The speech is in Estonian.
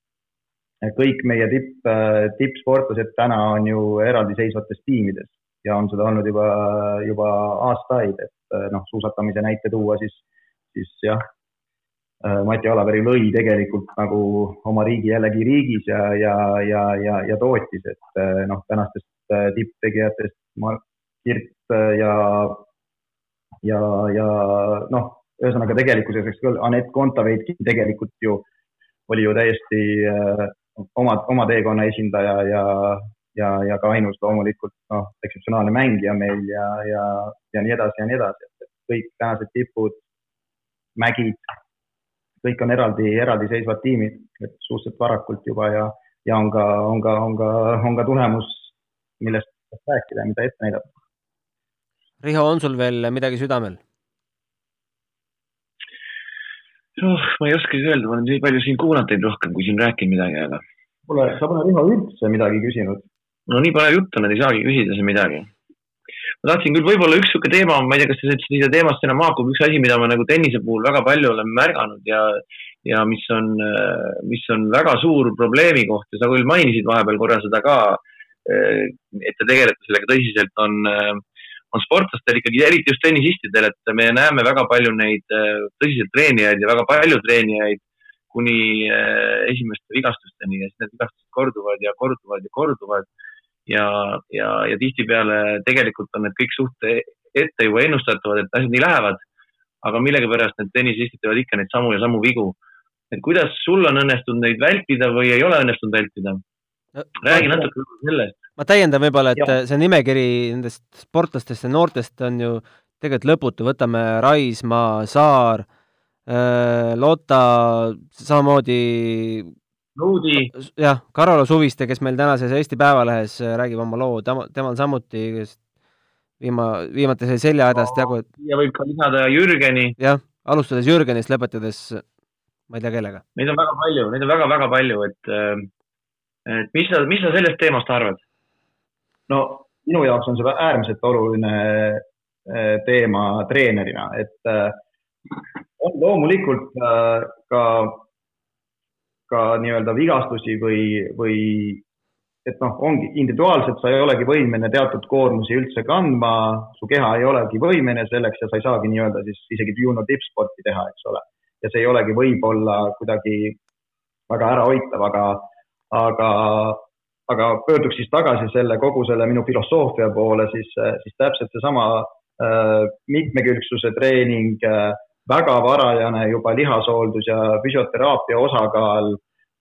Kõik meie tipp, tippsportlased täna on ju eraldiseisvates tiimides ja on seda olnud juba, juba aastaid, et noh, suusatamise näite tuua, siis, siis jah, Mati Alaveri lõi tegelikult nagu oma riigi jällegi riigis ja, ja, ja, ja, ja tootis, et noh, tänastest tipptegijatest Mark Kirt ja, ja, ja noh, ühesõnaga tegelikkuses, eks küll, Anett Kontaveitki tegelikult ju oli ju täiesti oma, oma teekonna esindaja ja, ja, ja ka ainus loomulikult noh, ekseptsionaalne mängija meil ja, ja, ja nii edasi ja nii edasi, et kõik tänased tipud, mägid kõik on eraldi, eraldiseisvad tiimid, et suhteliselt varakult juba ja, ja on ka, on ka, on ka, on ka tulemus, millest rääkida ja mida ette näidata. Riho, on sul veel midagi südamel? Oh, ma ei oskagi öelda, ma olen nii palju siin kuulanud teid rohkem, kui siin rääkinud midagi, aga. Pole, sa pole Riho üldse midagi küsinud. no nii põnev jutt on, et ei saagi küsida siin midagi. ma tahtsin küll võib-olla üks niisugune teema, ma ei tea, kas te siia teemast enam haakub, üks asi, mida ma nagu tennise puhul väga palju olen märganud ja ja mis on, mis on väga suur probleemi koht ja sa küll mainisid vahepeal korra seda ka, et te tegelete sellega tõsiselt, on äh, on sportlastel ikkagi, eriti just tennisistidel, et me näeme väga palju neid äh, tõsiselt treenijaid ja väga palju treenijaid kuni äh, esimeste vigastusteni ja siis need vigastused korduvad ja korduvad ja korduvad. ja, ja, ja tihtipeale tegelikult on need kõik suht ette juba ennustatavad, et asjad nii lähevad. aga millegipärast need tennisistid teevad ikka neid samu ja samu vigu. et kuidas sul on õnnestunud neid vältida või ei ole õnnestunud vältida? räägi natuke sellest ma täiendan võib-olla, et ja. see nimekiri nendest sportlastest ja noortest on ju tegelikult lõputu, võtame Raismaa, Saar äh,, Lotta, samamoodi Luudi. jah, Karola Suviste, kes meil tänases Eesti Päevalehes äh, räägib oma loo, tema, temal samuti viima-, viimati sai seljahädast jagu. ja võib ka lisada Jürgeni. jah, alustades Jürgenist, lõpetades ma ei tea kellega. Neid on väga palju, neid on väga-väga palju, et äh, et mis sa, mis sa sellest teemast arvad? No minu jaoks on see äärmiselt oluline äh, teema treenerina, et äh, on loomulikult äh, ka, ka nii-öelda vigastusi või, või et noh, ongi individuaalselt sa ei olegi võimeline teatud koormusi üldse kandma, su keha ei olegi võimeline selleks ja sa ei saagi nii-öelda siis isegi juunior tippsporti teha, eks ole. ja see ei olegi võib-olla kuidagi väga ärahoitav, aga, aga aga pöörduks siis tagasi selle kogu selle minu filosoofia poole, siis, siis täpselt seesama äh, mitmekülgsuse treening äh,, väga varajane juba lihashooldus ja füsioteraapia osakaal,